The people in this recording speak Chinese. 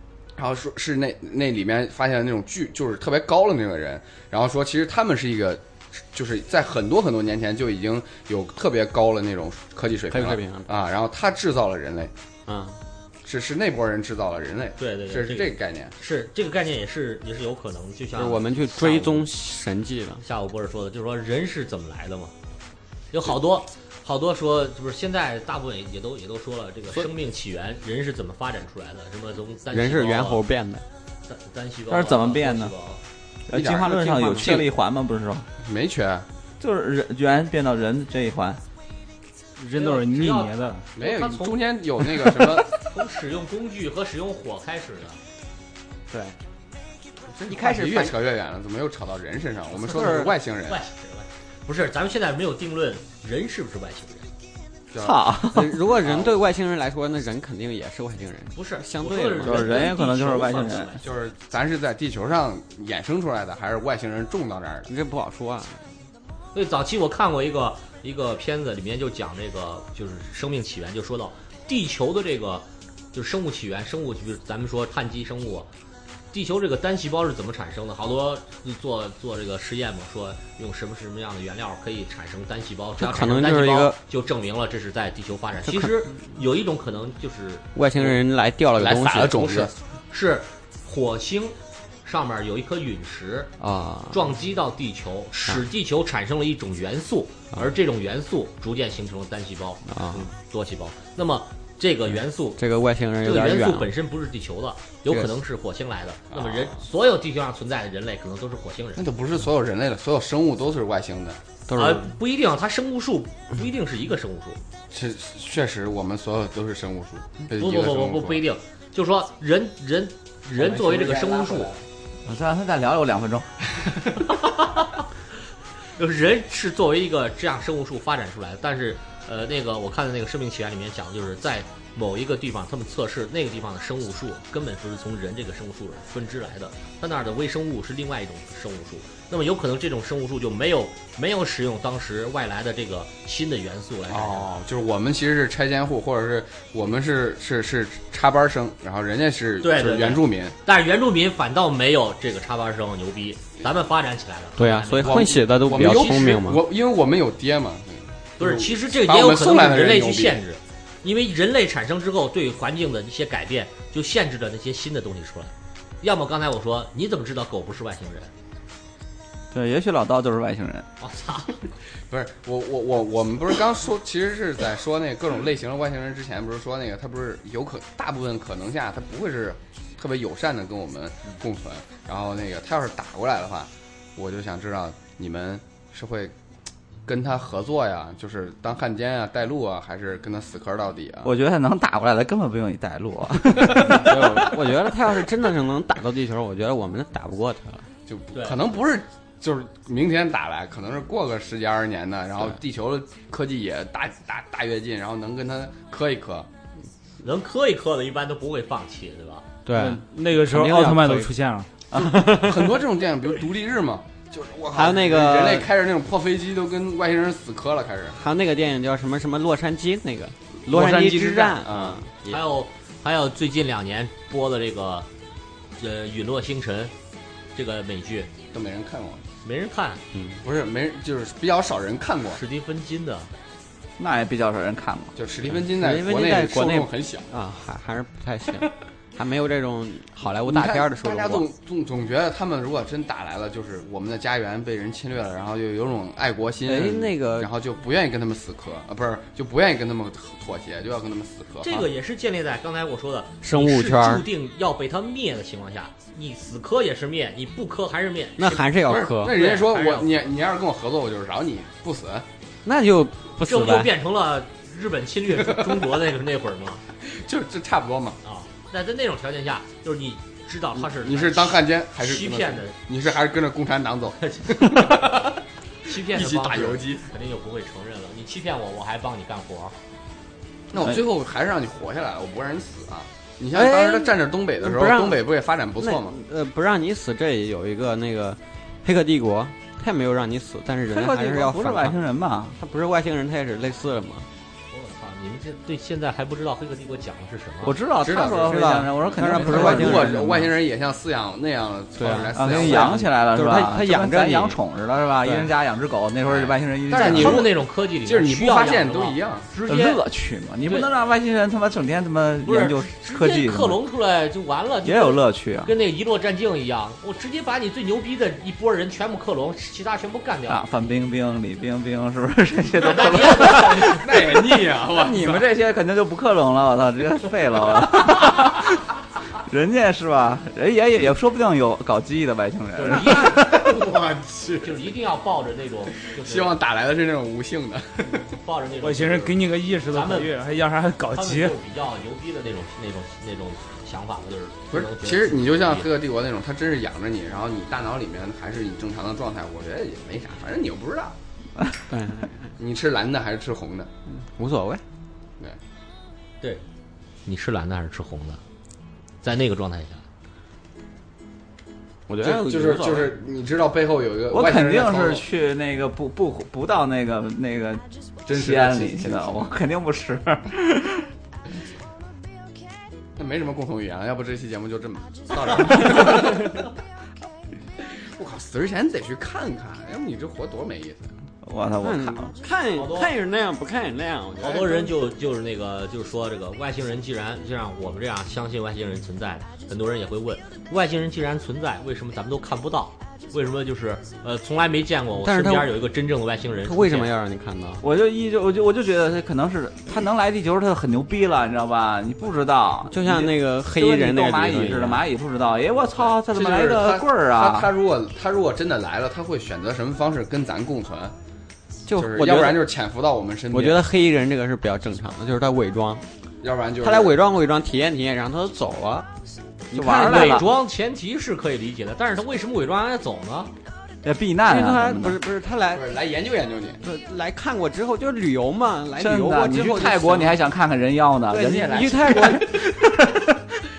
然后说是那那里面发现的那种巨就是特别高的那个人，然后说其实他们是一个。就是在很多很多年前就已经有特别高的那种科技水可平以了水平了啊，然后他制造了人类，嗯，是是那波人制造了人类，对对对，是这这个个概念。是这个概念也是也是有可能的，就就是像我们去追踪神迹了。下午波尔说的，就是说人是怎么来的嘛？有好多好多说，就是现在大部分也也都也都说了，这个生命起源，人是怎么发展出来的？什么从单细胞啊人是猿猴变的，单单细胞啊，但是怎么变呢多细胞啊？》呃，一点儿进化论上有进化缺了一环吗？不是说，没缺，啊就是人猿变到人这一环。人都是只泥要捏的。没他有从中间有那个什 么，从使用工具和使用火开始的，对，真一开始话题越反扯越远了，怎么又扯到人身上？我们说的是外星人，外星人，外不是，咱们现在没有定论，人是不是外星人？对吧 操， 如果人对外星人来说，那人肯定也是外星人。不是，相我对说的嘛是就是人也可能就是外星人地球范围就是咱是在地球上衍生出来的，还是外星人种到这儿的？你这不好说啊，对，早期我看过一个一个片子，里面就讲这个就是生命起源，就说到地球的这个就是生物起源，生物就是咱们说碳基生物，地球这个单细胞是怎么产生的？好多做做这个实验嘛，说用什么什么样的原料可以产生单细胞，只要产生单可能就是细一胞个就证明了这是在地球发展。这其可实有一种可能就是外星人来掉了个来东西撒了种子不，是火星上面有一颗陨石，啊，撞击到地球，使地球产生了一种元素，而这种元素逐渐形成了单细胞啊嗯多细胞。那么这个元素，这个外星人嗯这有个点元远素了。本身不是地球的，有可能是火星来的。那么人啊所有地球上存在的人类，可能都是火星人那。就不是所有人类了，所有生物都是外星的。嗯都啊是，不一定，它生物数不一定是一个生物数，是确实，我们所有都是生物数，这是不一不个不不生物不数不一定，就是说人人人作为这个生物数，我再让他再聊聊两分钟。就是人是作为一个这样生物数发展出来的，但是呃，那个我看的那个《生命起源》里面讲的就是在某一个地方，他们测试那个地方的生物数根本就是从人这个生物数分支来的，它那儿的微生物是另外一种生物数，那么有可能这种生物数就没有没有使用当时外来的这个新的元素来改造。哦，就是我们其实是拆迁户，或者是我们是是是插班生，然后人家是对对是对原住民，但是原住民反倒没有这个插班生牛逼，咱们发展起来了。嗯对啊，所以混血的都我比们较有聪明嘛。我因为我们有爹嘛，不是，其实这把也我有们可送来能的是人人类牛去逼限制，因为人类产生之后对环境的一些改变，就限制了那些新的东西出来。要么刚才我说，你怎么知道狗不是外星人？对，也许老道就是外星人。我操！不是我我我我们不是刚说，其实是在说那各种类型的外星人之前，不是说那个他不是有可大部分可能下他不会是特别友善的跟我们共存，然后那个他要是打过来的话，我就想知道你们是会跟他合作呀，就是当汉奸啊、带路啊，还是跟他死磕到底啊？我觉得能打过来的根本不用你带路 啊。对我我觉得他要是真的是能打到地球，我觉得我们打不过他。就对可能不是。就是明天打来，可能是过个十几二十年的，然后地球的科技也大大大跃进，然后能跟他磕一磕。能磕一磕的，一般都不会放弃，对吧？对，嗯那个时候肯定奥要特曼推都出现了， 很多这种电影，比如《独立日》嘛，就是我靠，还有那个人类开着那种破飞机都跟外星人死磕了，开始。还有那个电影叫什么什么洛杉矶那个《洛杉杉矶之之战嗯啊，也还有还有最近两年播的这个，呃，《陨落星辰》这个美剧，都没人看过，没人看，不是没人，就是比较少人看过。史蒂芬金的，那也比较少人看过。就史蒂芬金在史蒂芬国金在内国内受众很小，啊，还还是不太行， 还没有这种好莱坞我大片儿的受大家众过总。总总觉得他们如果真打来了，就是我们的家园被人侵略了，然后就有种爱国心，哎那个然后就不愿意跟他们死磕啊，不是就不愿意跟他们妥协，就要跟他们死磕。这个也是建立在刚才我说的生物圈儿是注定要被他灭的情况下，你死磕也是灭，你不磕还是灭。那还是要不是磕那，人家说对还是我要你你要是跟我合作，我就饶你不死。 那就不这死不就呗。变成了日本侵略中国那个那会儿吗？就就差不多嘛。啊，那在那种条件下，就是你知道他是你是当汉奸还是欺跟着骗的？你是还是跟着共产党走，欺骗一的起方打式游击？肯定就不会承认了。你欺骗我，我还帮你干活。那我最后还是让你活下来，我不让你死啊！你像当时他占着东北的时候，哎不让东北不也发展不错吗？那呃，不让你死，这也有一个那个《黑客帝国》，他也没有让你死，但是人黑客还帝是国要不是反外抗。星人吧？他不是外星人，他也是类似的嘛。我操！你们这对现在还不知道《黑客帝国》讲的是什么？我知道，知道他说知外道星人，我说肯当定然不是外外如星星果人是外星人也像饲养那样对啊来啊，饲给养养起来了就是吧？他他养就跟咱着你养宠似的是吧？一对人家养只狗，那时候是外星人一人但是家你他养们如那种科技里面就是你不需要发现养的都话一，样。直接乐趣嘛，你不对能让外星人他妈整天他妈不是研究科直技接的嘛，克隆出来就完了，就也有乐趣啊。跟那个遗落战境一样，我直接把你最牛逼的一波人全部克隆，其他全部干掉。啊，范冰冰、李冰冰，是不是这些都克隆？那也腻啊！我你们这些肯定就不克隆 了，我操，直接废了。我操人家是吧？人也也也说不定有搞记忆的外星就人是。一定要我去，就是一定要抱着那种，就 是希望打来的是那种无性的。抱着那种外星人给你个意识都咱们不越，还要啥搞他们基就？比较牛逼的那种那种那种想法吧，就是不是能，觉得其实你就像《自己黑客帝国》那种，他真是养着你，然后你大脑里面还是你正常的状态，我觉得也没啥，反正你又不知道对，你吃蓝的还是吃红的。无所谓。对，你吃蓝的还是吃红的，在那个状态下，我觉得就就是无所就谓是，你知道背后有一个我外星肯人在定操纵，是去那个不不不到那个那个真实西的安信里息去的，我肯定不吃。那没什么共同语言了，要不这期节目就这么到这儿。 我靠，死之前得去看看，要不你这活多没意思。我操，我看嗯看好多看也是那样，不看也是那样。我觉好得多人就就是那个就是说这个外星人既然就像我们这样相信外星人存在，很多人也会问，外星人既然存在，为什么咱们都看不到？为什么就是呃从来没见过？我但是身他边有一个真正的外星人出他现，为什么要让你看到？我就一就我就我就觉得他可能是他能来地球，他很牛逼了，你知道吧？你不知道，就像那个黑衣就跟人你那个斗蚂地方蚁一似的，样蚂蚁不知道，哎，我操，他这怎么就来是他个棍儿他他啊？如果他如果真的来了，他会选择什么方式跟咱共存？就就是我觉要不得然就是潜伏到我们身边，我觉得黑衣人这个是比较正常的，就是他伪装，要不然就是他来伪装伪装，体验体验，然后他就走了。就你玩看儿来伪了装前提是可以理解的，但是他为什么伪装还要走呢？要避因难为啊他什么不的。是不是他来不是来研究研究你。不是来看过之后就是旅游嘛，来旅真游的，过你之后哎去就泰国行你还想看看人妖呢，对人你家来你去泰国